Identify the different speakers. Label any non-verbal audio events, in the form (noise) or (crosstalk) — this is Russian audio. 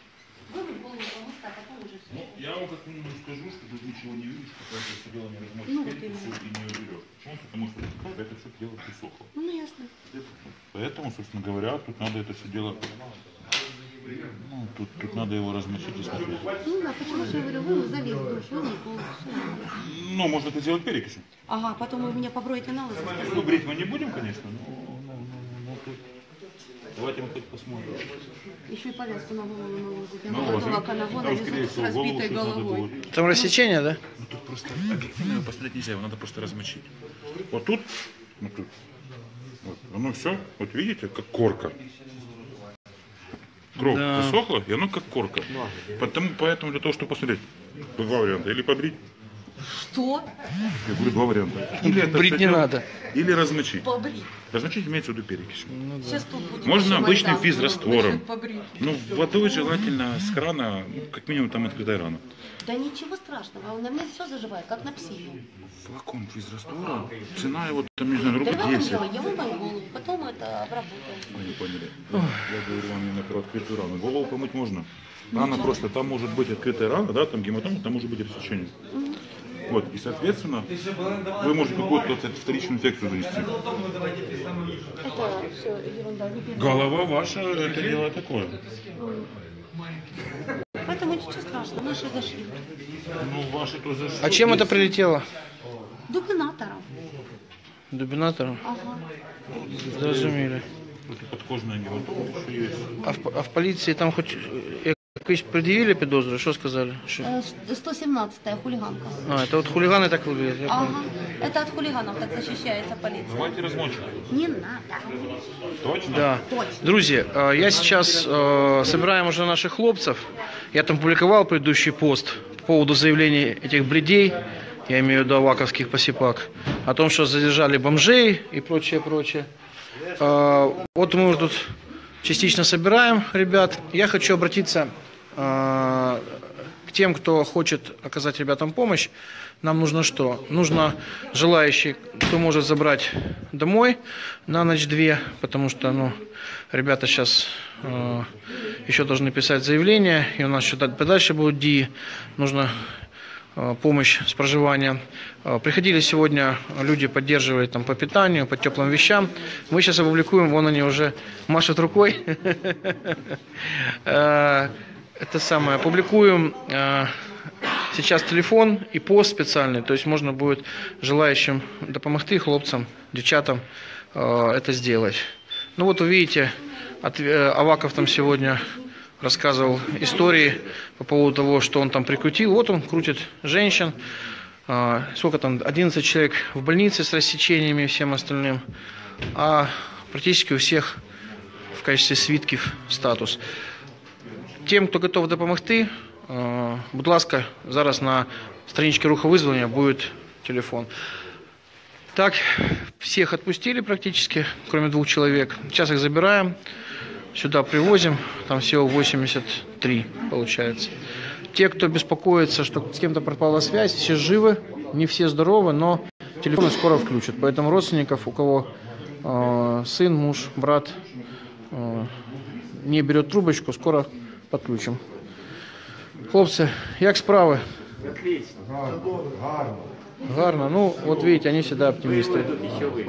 Speaker 1: вам как минимум скажу, что ты ничего не видишь, пока это все дело не размочишь
Speaker 2: Ну, вот
Speaker 1: перекисью
Speaker 2: именно.
Speaker 1: и не уберешь. Почему? Потому что когда это все дело присохло.
Speaker 2: Ну, ясно.
Speaker 1: Поэтому, собственно говоря, тут надо это все дело... Ну, тут, тут надо его размочить и смотреть.
Speaker 2: Ну, да, почему же я говорю, вы залил дождь, вы не.
Speaker 1: Ну, можно это сделать перекисью.
Speaker 2: Ага, потом вы меня поброете на лысо.
Speaker 1: Ну, брить мы не будем, конечно, но... ну, ну, ну, тут- Давайте мы хоть посмотрим.
Speaker 2: Еще и повязку на голову наложите. Я
Speaker 1: Наложим. Там, скорее
Speaker 2: с
Speaker 1: всего, голову
Speaker 2: разбитой
Speaker 1: надо
Speaker 2: головой.
Speaker 1: будет.
Speaker 3: Там рассечение, да?
Speaker 1: Ну, тут просто объективно посмотреть нельзя, его надо просто размочить. Вот тут, вот тут. Вот, оно все, вот видите, как корка. Кровь
Speaker 3: Да.
Speaker 1: засохла, и оно как корка. Потому, поэтому для того, чтобы посмотреть, два варианта. Или побрить,
Speaker 2: Что?
Speaker 1: я говорю, два варианта. Или это
Speaker 3: Брить не надо.
Speaker 1: Или размочить.
Speaker 2: Побрить.
Speaker 1: Размочить имеется в виду перекисью.
Speaker 2: Сейчас тут будет
Speaker 1: Можно обычным
Speaker 2: Майдан.
Speaker 1: физраствором.
Speaker 2: Начнут побрить.
Speaker 1: Ну, водой желательно с крана, ну, как минимум там открытая рана.
Speaker 2: Да ничего страшного, на мне все заживает, как на псине.
Speaker 1: Флакон физраствора, цена его там, не знаю,
Speaker 2: Да
Speaker 1: рублей
Speaker 2: в этом
Speaker 1: 10.
Speaker 2: дело, я умою голову, потом это обработаем.
Speaker 1: Вы не поняли. Я, я говорю вам именно про открытую рану. Голову помыть можно. Рана просто, там может быть открытая рана, да, там гематома, там может быть рассечение. Вот, и, соответственно, вы можете какую-то вторичную инфекцию занести. Голова ваша, это дело такое.
Speaker 2: Поэтому ничего страшного, наши зашли.
Speaker 1: Ну, ваши то зашли.
Speaker 3: А чем это прилетело?
Speaker 2: Дубинатором.
Speaker 3: Дубинатором?
Speaker 2: Ага.
Speaker 1: Зразумели. Подкожная гематома еще есть.
Speaker 3: А в, а в полиции там хоть э, е, якось пред'явили підозру? Що сказали? Що?
Speaker 2: Э, 117-я хулиганка.
Speaker 3: А, это вот хулиганы так выглядят. я понял.
Speaker 2: Ага. Это от хулиганов так защищается полиция.
Speaker 1: Давайте размочим.
Speaker 2: Не надо.
Speaker 1: Точно?
Speaker 3: Да.
Speaker 2: Точно.
Speaker 3: Друзья, э, я сейчас э, собираем уже наших хлопцев. Я там публиковал предыдущий пост по поводу заявлений этих бредей, я имею в виду аваковских посипак, о том, что задержали бомжей и прочее, прочее. Э, Вот мы уже тут частично собираем ребят. Я хочу обратиться к тем, кто хочет оказать ребятам помощь. Нам нужно что? Нужно желающие, кто может забрать домой на ночь-две, потому что, ну, ребята сейчас э, еще должны писать заявление, и у нас еще да- дальше будут ДИ, нужно э, помощь с проживанием. Э, Приходили сегодня люди, поддерживали там по питанию, по теплым вещам. Мы сейчас опубликуем, вон они уже машут рукой. (laughs) Э, Это самое, публикуем э, сейчас телефон и пост специальный, то есть можно будет желающим допомогти хлопцам, девчатам э, это сделать. Ну вот увидите, от, э, Аваков там сегодня рассказывал истории по поводу того, что он там прикрутил. Вот он крутит женщин. А, сколько там, 11 человек в больнице с рассечениями и всем остальным. А практически у всех в качестве свідків статус. Тим, хто готов допомогти, е, будь ласка, зараз на страничке руха визволення буде телефон. Так, всех отпустили практически, кроме двух человек. Сейчас их забираем, сюда привозим, там всего 83 получается. Те, кто беспокоится, что с кем-то пропала связь, все живы, не все здоровы, но телефоны скоро включат. Поэтому родственников, у кого э, сын, муж, брат э, не берет трубочку, скоро подключим. Хлопцы, як справи? Гарно. Ну, вот видите, они всегда оптимисты.